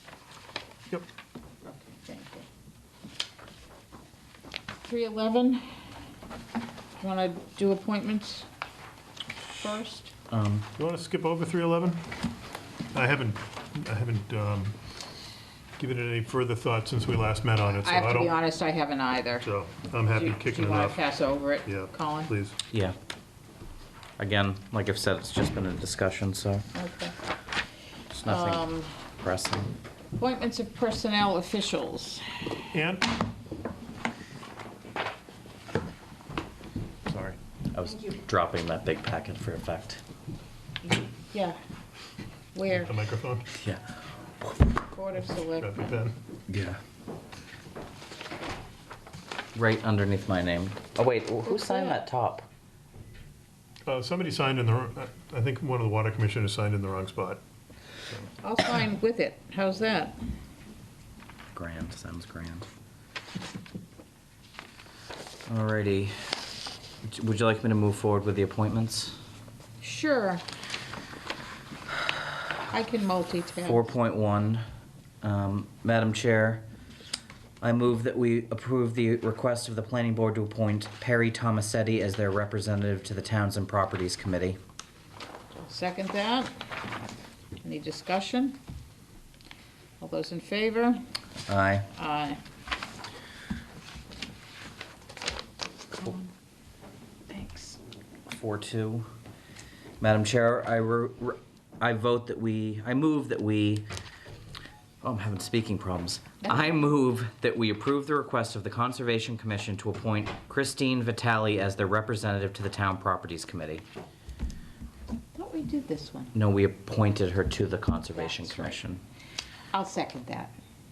Yep. okay, thank you. Three eleven, wanna do appointments first? Um, You want to skip over 311? I haven't, I haven't um, given it any further thought since we last met on it, so I I don't... have to be honest, I haven't either. So, I'm happy Do- Do kicking it you wanna off. pass over it, Yeah, Colin? please. Yeah. Again, like I've said, it's just been a discussion, so Okay. it's Um, nothing pressing. Appointments of personnel officials. Ann? Sorry. I was dropping that big packet for effect. Yeah. Where? The microphone? Yeah. Board of Grab your Selectmen. pen. Yeah. Right underneath my name. Oh, wait, wh- who Who's signed that? that top? Uh, Somebody signed in the, wrong- I think one of the water commissioners signed in the wrong spot. I'll sign with it. How's that? Grand, sounds grand. Alrighty. Would you- Would you like me to move forward with the appointments? Sure. I can multitask. 4.1, um, Madam Chair, I move that we approve the request of the planning board to appoint Perry Tomasetti as their representative to the Towns and Properties Committee. Second that. Any discussion? All those in favor? Aye. Aye. Thanks. 4.2, Madam Chair, I, re- re- I vote that we, I move that we, oh, I'm having speaking problems. I move that we approve the request of the Conservation Commission to appoint Christine Vitale as their representative to the Town Properties Committee. Thought we did this one. No, we appointed her to the Conservation That's right. Commission. I'll second that.